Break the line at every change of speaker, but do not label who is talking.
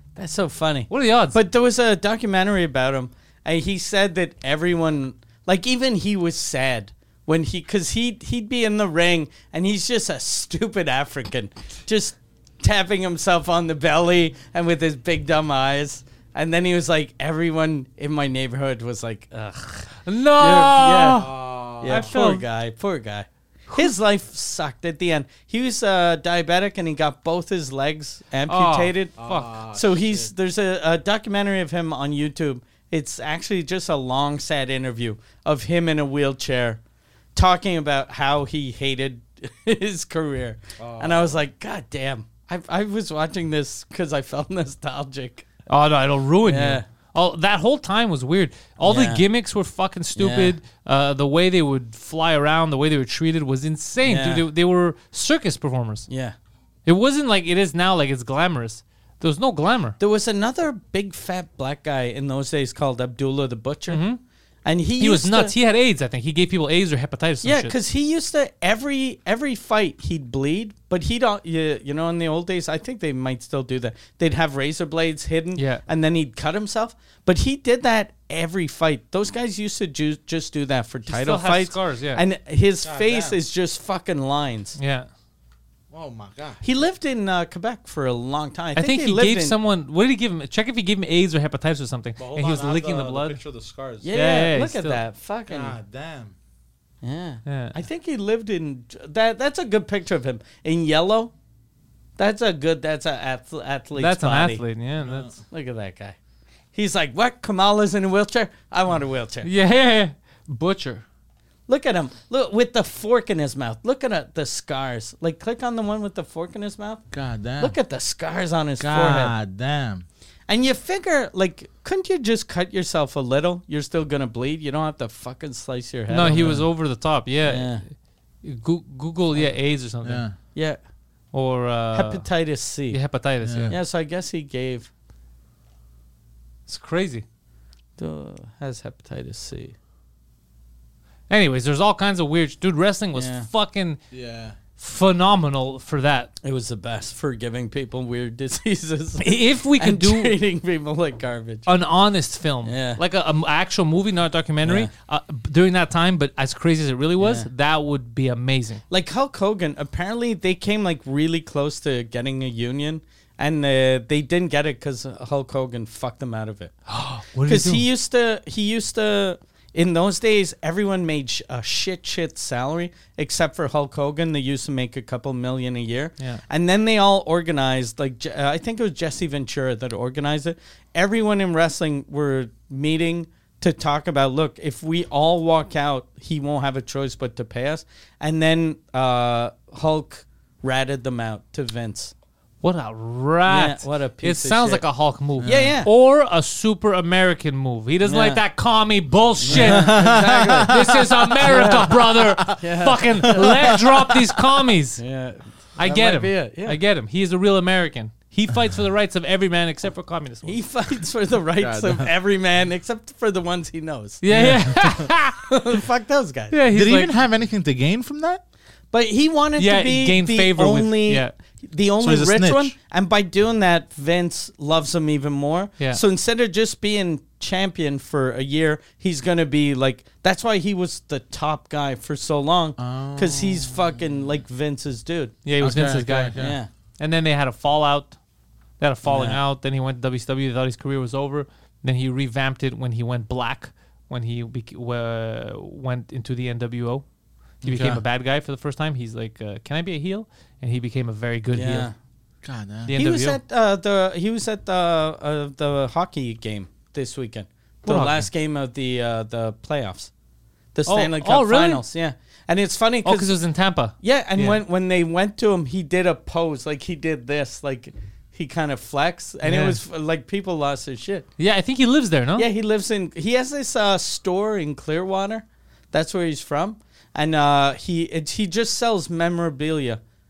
That's so funny.
What are the odds?
But there was a documentary about him, and he said that everyone, like even he, was sad when he, because he he'd be in the ring, and he's just a stupid African, just tapping himself on the belly and with his big dumb eyes. And then he was like, everyone in my neighborhood was like, ugh,
no.
yeah, yeah,
I
poor
felt-
guy, poor guy. His life sucked at the end. He was uh, diabetic and he got both his legs amputated.
fuck.
So he's there's a, a documentary of him on YouTube. It's actually just a long, sad interview of him in a wheelchair talking about how he hated his career. And
Oh.
I was like, God damn. I, I was watching this because I felt nostalgic.
Oh no, it'll ruin
Yeah.
you. Oh, that whole time was weird. All
Yeah.
the gimmicks were fucking stupid. Uh, the way they would fly around, the way they were treated was insane.
Yeah.
Dude, they, they were circus performers.
Yeah.
It wasn't like it is now, like it's glamorous. There was no glamour.
There was another big fat black guy in those days called Abdullah the Butcher. And he,
Mm-hmm. He was
used
nuts.
to-
he had AIDS, I think. He gave people AIDS or hepatitis.
yeah,
because
because he used to every every fight he'd bleed, but he don't. You, you know, in the old days, I think they might still do that. They'd have razor blades hidden,
Yeah.
and then he'd cut himself. But he did that every fight. Those guys used to ju- just do that for
still
title
has
fights.
scars, yeah.
and his face
damn.
is just fucking lines.
yeah.
Oh my god.
He lived in uh, Quebec for a long time. I,
I think
they
he
lived
gave
in-
someone. What did he give him? Check if he gave him AIDS or hepatitis or something, and he was licking the, blood.
picture of the scars.
Yeah,
Yeah, yeah,
look
still-
at that fucking.
God damn.
Yeah.
Yeah.
I think he lived in that. That's a good picture of him in yellow. That's a good. That's an athlete. athlete's
that's an
body.
athlete. Yeah, that's
Look at that guy. He's like, what? Kamala's in a wheelchair. I want a wheelchair.
yeah, yeah, yeah. butcher.
Look at him. Look with the fork in his mouth. Look at uh, the scars. Like, click on the one with the fork in his mouth.
God damn.
Look at the scars on his forehead.
God damn.
And you figure, like, couldn't you just cut yourself a little? You're still gonna bleed. You don't have to fucking slice your head.
No,
open.
he was over the top. Yeah. Goo- Google yeah AIDS or something
Yeah.
Yeah,
or uh,
hepatitis C.
yeah, hepatitis. Yeah.
yeah, so I guess he gave.
it's crazy.
Duh, has hepatitis C.
Anyways, there's all kinds of weird. Dude, wrestling was
Yeah.
fucking
Yeah.
phenomenal for that.
It was the best for giving people weird diseases.
If we could
and
do
treating people like garbage.
an honest film,
Yeah.
like a, a actual movie, not a documentary,
Yeah.
uh, during that time, but as crazy as it really was,
Yeah.
that would be amazing.
Like Hulk Hogan, apparently they came like really close to getting a union, and uh, they didn't get it because Hulk Hogan fucked them out of it.
What did
Because
do?
he used to, he used to. In those days, everyone made sh- a shit shit salary except for Hulk Hogan. They used to make a couple million a year.
Yeah.
And then they all organized, like, Je- uh, I think it was Jesse Ventura that organized it. Everyone in wrestling were meeting to talk about look, if we all walk out, he won't have a choice but to pay us. And then uh, Hulk ratted them out to Vince.
What a rat!
Yeah, what a
It
piece of
sounds like
shit.
a Hulk move.
Yeah, yeah.
Or a super American move. He doesn't like
Yeah.
that commie bullshit. this is America, brother. Fucking let drop these commies.
Yeah.
I get
might
him.
be it, yeah.
I get him. He is a real American. He fights for the rights of every man except for communists.
He fights for the rights of every man except for the ones he knows.
yeah, yeah,
Fuck those guys.
yeah. He's
Did he
like,
even have anything to gain from that?
But he wanted
Yeah,
to be
gain
the
favor with-
only,
yeah.
the only
he's a
rich
snitch.
one, and by doing that, Vince loves him even more.
Yeah.
So instead of just being champion for a year, he's gonna be like. That's why he was the top guy for so long, because he's fucking like Vince's dude.
Oh. yeah, he was
Okay,
Vince's
okay,
guy.
okay.
Yeah.
And then they had a fallout. They had a falling
Yeah.
out. Then he went to WCW. They thought his career was over. Then he revamped it when he went black. When he bec- uh, went into the NWO, he became
Okay.
a bad guy for the first time. He's like, uh, "Can I be a heel?" And he became a very good
Yeah.
God
heel.
damn.
The
He
NWO.
was at uh, the he was at the uh, the hockey game this weekend, the
What hockey?
last game of the uh, the playoffs, the
Oh,
Stanley
oh,
Cup
really?
Finals. Yeah, and it's funny
oh,
because.
because it was in Tampa.
Yeah, and
Yeah.
when when they went to him, he did a pose like he did this, like he kind of flexed, and
Yeah.
it was like people lost their shit.
Yeah, I think he lives there. No.
Yeah, he lives in he has this uh, store in Clearwater, that's where he's from, and uh, he it, he just sells memorabilia